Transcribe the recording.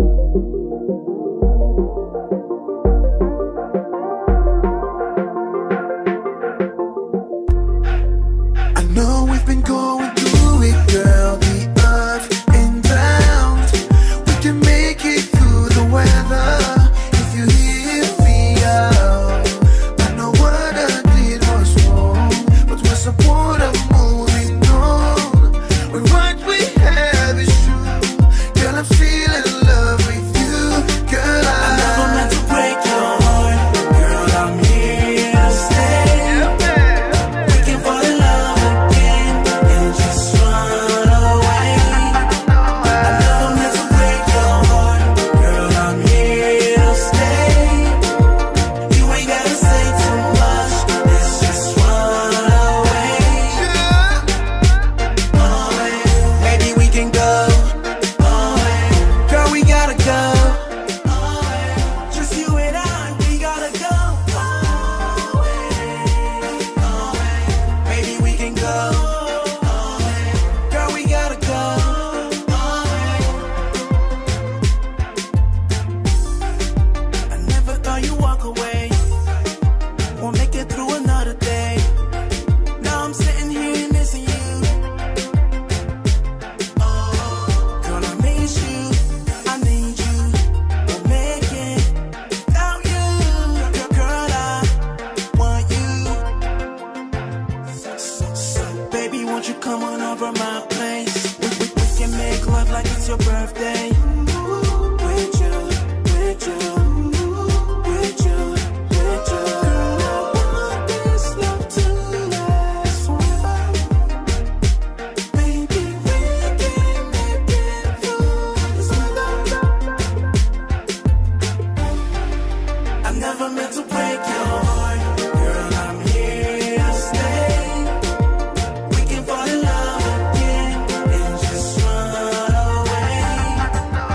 I know we've been going through it, girl, the ups and downs. We can make it through the weather if you hear me out. I know what I did was wrong, but we're supportive moving on. We what we have is true. Girl, I'm still in love with you. Girl, I, I never meant to break your heart. Girl, I'm here to stay. We can fall in love again and just run away. I never meant to break your heart, girl. I'm here to stay. You ain't gotta say too much. Let's just run away. Maybe we can go. Girl, we gotta go. Just you and I, we gotta go. Maybe we can go. Girl, we gotta go. I never thought you'd walk away. Won't make it through another day. Now I'm sitting here missing you. Oh, girl, I miss you. I need you. Won't make it without you. Girl, girl, I want you. So, baby, won't you come on over my place? We, we, we can make love like it's your birthday. With you, with you, with you, with you. Girl, I want this love to last forever. Baby, we can make it through this weather. I never meant to break your heart. Girl, I'm here to stay. We can fall in love again and just run away.